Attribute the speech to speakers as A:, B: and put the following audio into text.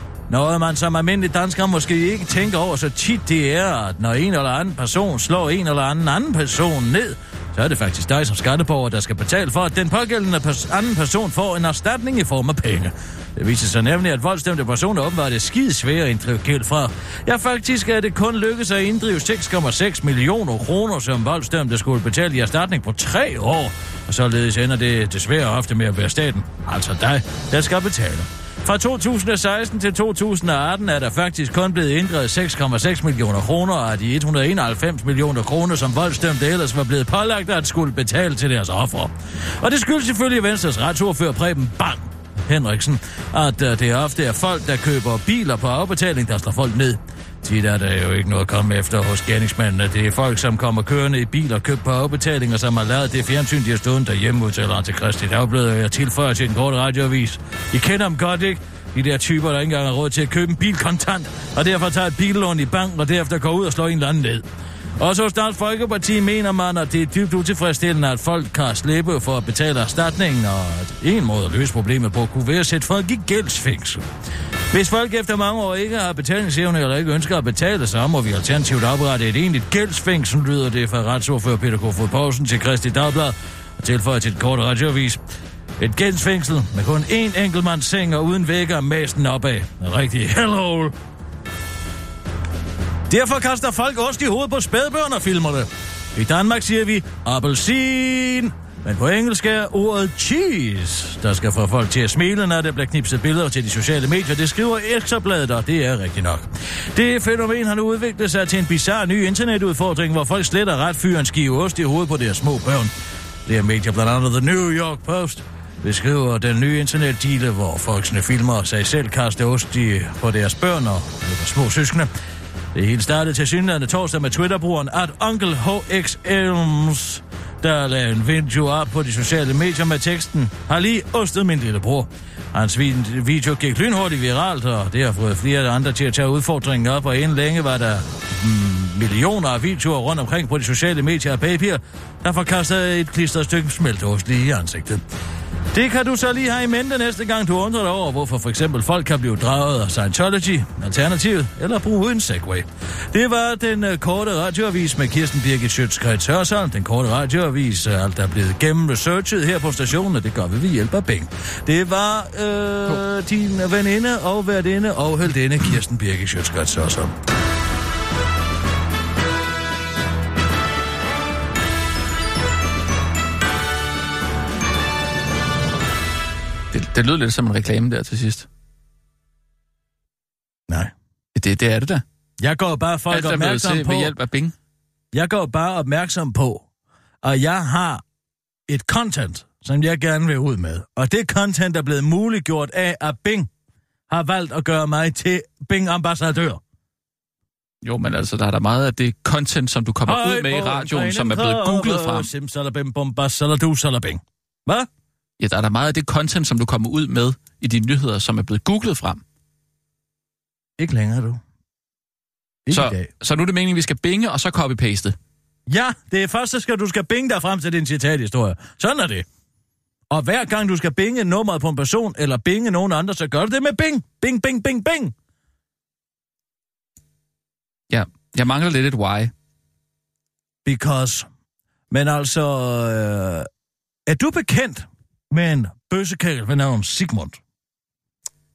A: Noget man som almindelig dansker måske ikke tænker over så tit, det er, at når en eller anden person slår en eller anden anden person ned, så er det faktisk dig som skatteborger, der skal betale for, at den pågældende pers- anden person får en erstatning i form af penge. Det viser sig nemlig, at voldstemte personer åbenbart er skide svære at inddrive gæld fra. Ja, faktisk er det kun lykkedes at inddrive 6,6 millioner kroner, som voldstemte skulle betale i erstatning på tre år. Og således ender det desværre ofte med at være staten, altså dig, der skal betale. Fra 2016 til 2018 er der faktisk kun blevet inddrevet 6,6 millioner kroner af de 191 millioner kroner, som voldsdømte ellers var blevet pålagt at skulle betale til deres ofre. Og det skyldes selvfølgelig Venstres retsordfører Preben Bang Henriksen, at øh, det ofte er folk, der køber biler på afbetaling, der slår folk ned. Tit er der jo ikke noget at komme efter hos gerningsmændene. Det er folk, som kommer kørende i biler købt på afbetaling, og som har lavet det fjernsyn, de har stået derhjemme, udtaler han øh, til Christi Dagblad, og jeg tilføjer til en kort radioavis. I kender dem godt, ikke? De der typer, der ikke engang har råd til at købe en bil kontant, og derfor tager et billån i banken, og derefter går ud og slår en eller anden ned. Også hos Dansk Folkeparti mener man, at det er dybt utilfredsstillende, at folk kan slippe for at betale erstatningen, og at en måde at løse problemet på kunne være at sætte folk i gældsfængsel. Hvis folk efter mange år ikke har betalingsevne eller ikke ønsker at betale, så må vi alternativt oprette et egentligt gældsfængsel, lyder det fra retsordfører Peter Kofod Poulsen til Kristi Dagblad og tilføjer til et kort radioavis. Et gældsfængsel med kun én enkeltmands seng og uden vægge og masten opad. En rigtig hellhole. Derfor kaster folk ost i hovedet på spædbørn og filmer det. I Danmark siger vi appelsin, men på engelsk er ordet cheese, der skal få folk til at smile, når der bliver knipset billeder til de sociale medier. Det skriver Ekstrabladet, og det er rigtigt nok. Det fænomen har nu udviklet sig til en bizarre ny internetudfordring, hvor folk slet og ret fyrer en skive ost i hovedet på deres små børn. Det er medier blandt andet The New York Post, beskriver den nye internetdeale, hvor folksene filmer sig selv kaste ost i, på deres børn og på små søskende. Det hele startede til synligheden torsdag med Twitter-brugeren at Onkel HX Elms, der lavede en video op på de sociale medier med teksten Har lige ostet min lillebror. Hans video gik lynhurtigt viralt, og det har fået flere andre til at tage udfordringen op, og inden længe var der mm, millioner af videoer rundt omkring på de sociale medier af papir, der forkastede et klistret stykke smeltost lige i ansigtet. Det kan du så lige have i mente næste gang, du undrer dig over, hvorfor for eksempel folk kan blive draget af Scientology, Alternativet eller bruge en Segway. Det var den uh, korte radioavis med Kirsten Birgit Schøtzgrads Hørsholm. Den korte radioavis, uh, alt er blevet gennemresearchet her på stationen, og det gør vi ved hjælp af Bing. Det var øh, din veninde og værtinde og heldinde Kirsten Birgit Schøtzgrads Hørsholm.
B: Det, lød lidt som en reklame der til sidst.
A: Nej.
B: Det, det er det da.
A: Jeg går bare folk
B: Alt
A: opmærksom
B: til
A: på...
B: ved hjælp af Bing.
A: Jeg går bare opmærksom på, at jeg har et content, som jeg gerne vil ud med. Og det content er blevet muliggjort af, at Bing har valgt at gøre mig til Bing-ambassadør.
B: Jo, men altså, der er der meget af det content, som du kommer ud med i radioen, som er blevet googlet frem.
A: Salabing. Hvad?
B: Ja, der er der meget af det content, som du kommer ud med i dine nyheder, som er blevet googlet frem.
A: Ikke længere, du. Ikke i
B: Så,
A: dag.
B: så nu er det meningen, at vi skal binge, og så copy-paste.
A: Ja, det er først, så skal du skal binge dig frem til din citathistorie. Sådan er det. Og hver gang du skal binge nummeret på en person, eller binge nogen andre, så gør du det med bing. Bing, bing, bing, bing.
B: Ja, jeg mangler lidt et why.
A: Because. Men altså, øh, er du bekendt med en bøssekæl ved navn Sigmund?